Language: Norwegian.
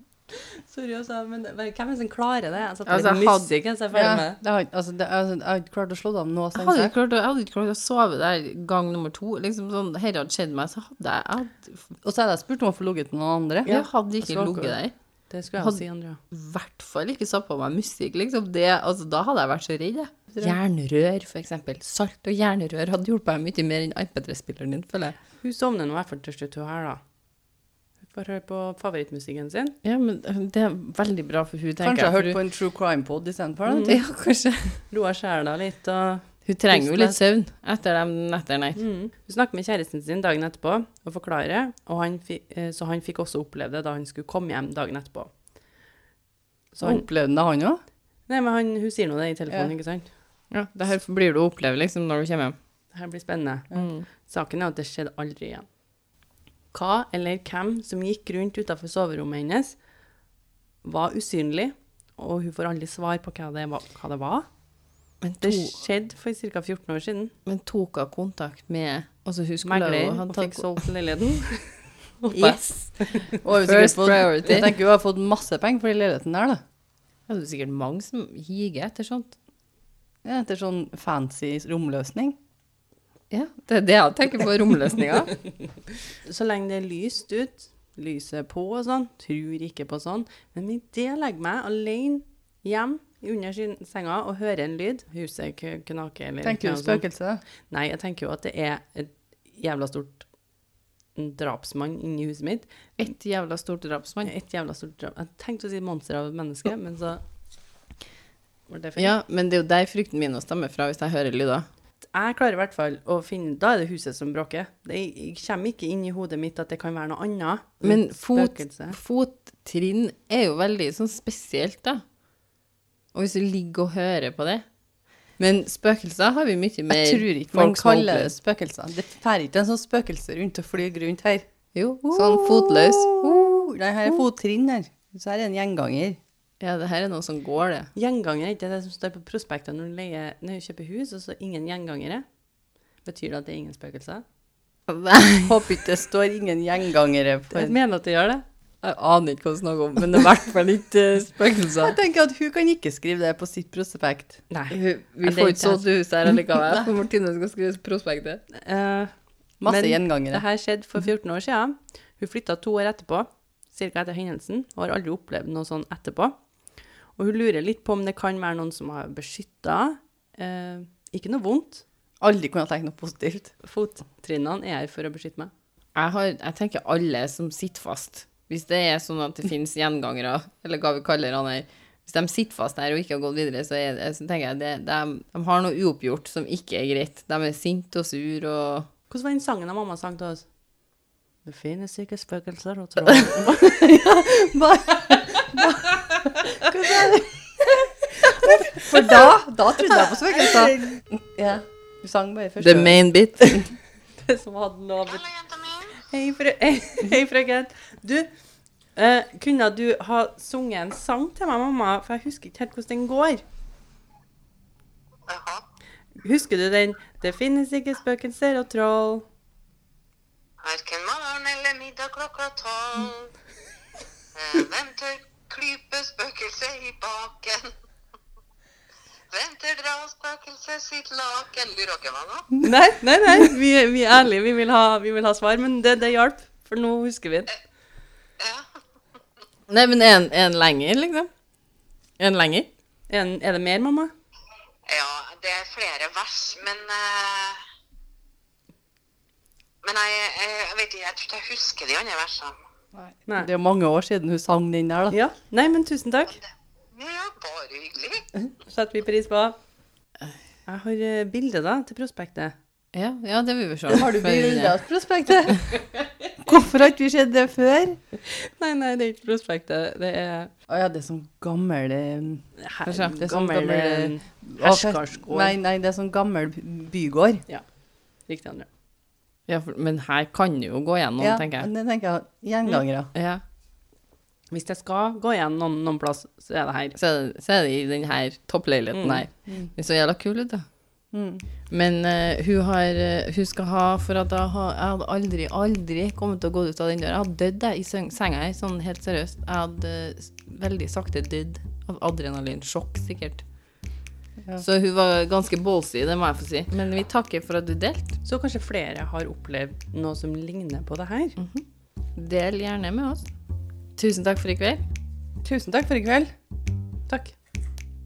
Sorry, altså, men men hvem er det som klarer det? Jeg satte på Altså, litt jeg hadde- musikk, jeg, så jeg følger Ja, med. det har, altså, det, altså, jeg har ikke klart å slå dem nå. jeg hadde, sanser. ikke klart, å- jeg hadde ikke klart å sove der gang nummer to. Liksom sånn, Dette hadde skjedd meg, så hadde jeg jeg hadde, Og så hadde jeg spurt om å få ligget med noen andre. Ja, Jeg hadde jeg ikke så ligget akkurat. der. Det skulle jeg Hadde- også si, Andrea. I hvert fall ikke satt på meg musikk. Liksom. Det, altså, da hadde jeg vært så redd. jeg. Jernrør, for eksempel. Salt og jernrør hadde hjulpet meg mye mer enn iPad-spilleren din, føler jeg. Hun sovner nå i hvert fall til slutt, hun her, da. Hun får høre på favorittmusikken sin. Ja, men øh, det er veldig bra for hun, Kanskje jeg Mm. har hørt på en True Crime-pod istedenfor. da, vet du. Ja, kanskje. Roa sjela litt og Hun trenger jo litt søvn etter de nettene. her. Mm. Hun snakket med kjæresten sin dagen etterpå og forklarer, og han fi, eh, så han fikk også oppleve det da han skulle komme hjem dagen etterpå. Så Så han, opplevde han det, han òg? nei, men han, hun sier nå det i telefonen, Ja. ikke sant? Mm. Ja, det her blir du å oppleve liksom, når du kommer hjem. Det her blir spennende. Mm. Saken er at det skjedde aldri igjen. Hva eller hvem som gikk rundt utenfor soverommet hennes, var usynlig, og hun får aldri svar på hva det var. Hva det, var. Men, det to, skjedde for ca. 14 år siden. men tok hun kontakt med Altså, hun skulle Megler jo ha og tatt fikk solgt leiligheten. Yes! Og First fått, priority. jeg tenker hun har fått masse penger for den leiligheten der, da. Ja, Det er sikkert mange som higer etter sånt. Ja, etter sånn fancy romløsning. Ja, det er det jeg tenker på romløsninger. Så lenge det er lyst ut, lyset på og sånn, tror ikke på sånn. Men i det jeg legger meg alene hjem under syn- senga og hører en lyd, huset k- knaker eller Tenker noe du sånt. spøkelse? Nei, jeg tenker jo at det er et jævla stort drapsmann inni huset mitt. Et jævla stort drapsmann. Et jævla stort drap... Jeg tenkte å si monster av et menneske, men så var det feil. Ja, men det er jo der frykten min å stemme fra hvis jeg hører lyder. Jeg klarer i hvert fall å finne Da er det huset som bråker. Det jeg kommer ikke inn i hodet mitt at det kan være noe annet. Men Et fot, spøkelse. fottrinn er jo veldig sånn spesielt, da. Og hvis du ligger og hører på det Men spøkelser har vi mye mer Jeg tror ikke som man har kaller det opplevd. spøkelser. Det fer ikke en sånn spøkelse rundt og flyr rundt her. Jo, sånn fotløs. Uh, Nei, her er fottrinn her. Så her er en gjenganger. Ja, det her er noe som går, det. Gjenganger er ikke det som står på prospektet når du, leier, når du kjøper hus, og så ingen gjengangere. Betyr det at det er ingen spøkelser? Håper ikke det står ingen gjengangere på Jeg en mener at det gjør det. Jeg aner ikke hva du snakker om, men det er i hvert fall ikke eh, Jeg spøkelser. tenker at hun kan ikke skrive det på sitt prospekt. Nei. Hun- Ja, Vi det er får ikke ikke solgt huset her allikevel. For Martine skal skrive prospektet. Eh, Masse Men- gjengangere. Det her skjedde for 14 år siden. Hun flytta to år etterpå, ca. etter hendelsen, og har aldri opplevd noe sånn etterpå. Og hun lurer litt på om det kan være noen som har beskytta. Eh, ikke noe vondt. Aldri kunne ha tenkt noe positivt. Fottrinnene er her for å beskytte meg. Jeg, har, jeg tenker alle som sitter fast. Hvis det er sånn at det finnes gjengangere, eller hva vi kaller han her, hvis de sitter fast her og ikke har gått videre, så, er det, så tenker jeg det, de, de har noe uoppgjort som ikke er greit. De er sinte og sur og Hvordan var den sangen av mamma sang til oss? Det finnes ikke spøkelser og troll. For da, da trodde jeg på spøkelser. Ja. Du sang bare først. The main bit. Det som hadde lovet. Hei, frø- hei, frøken. Du, eh, kunne du ha sunget en sang til meg, mamma? For jeg husker ikke helt hvordan den går. Jaha. Husker du den? Det finnes ikke spøkelser og troll. Hverken morgen eller middag klokka tolv. Eh, Hvem tør klype spøkelset i baken? Hvem tør dra spøkelset sitt laken? Lurer dere meg nå? Nei, nei, nei. Vi, vi er ærlige. Vi vil ha, vi vil ha svar. Men det, det hjalp, for nå husker vi det. Ja. Nei, men en, en lenger, liksom. En lenger. En, er det mer, mamma? ja, det er flere vers, men eh, Men jeg, jeg, jeg vet ikke, jeg tror ikke jeg husker de andre versene. Nei. Det er jo mange år siden hun sang den der, da. Ja. Nei, men tusen takk. Ja, bare hyggelig. Setter vi pris på. Jeg har eh, bilde da, til prospektet. Ja, ja, det vil vi se. Har du Før vi- bildet av prospektet? eh, Hvorfor har ikke vi sett det før? Nei, nei, det er ikke prospektet. Det er Å ja, det er sånn gammel eh, her, Hva sa jeg? Det er sånn gammel gammel, eh, herskarskår. Nei, nei, det er sånn gammel bygård. Riktig, Andrea. Ja, for, men her kan det jo gå gjennom, ja, tenker jeg. Det tenker jeg. Gjengangere. Ja. Hvis jeg skal gå igjen noen, noen plass, så er det her. Så, er det- så er det i den her toppleiligheten Mm. her. Det er så jævla kul ut, da. Mm. Men eh, hun, har, eh, hun skal ha For at jeg, har, jeg hadde aldri, aldri kommet til å gå ut av den døra. Jeg hadde dødd jeg, i seng- senga her, sånn helt seriøst. Jeg hadde eh, s- veldig sakte dødd av adrenalinsjokk, sikkert. Ja. Så hun var ganske ballsy, det må jeg få si. Men vi takker for at du delte. Så kanskje flere har opplevd noe som ligner på det her. Del gjerne med oss. Tusen takk for i kveld. Tusen takk for i kveld. Takk.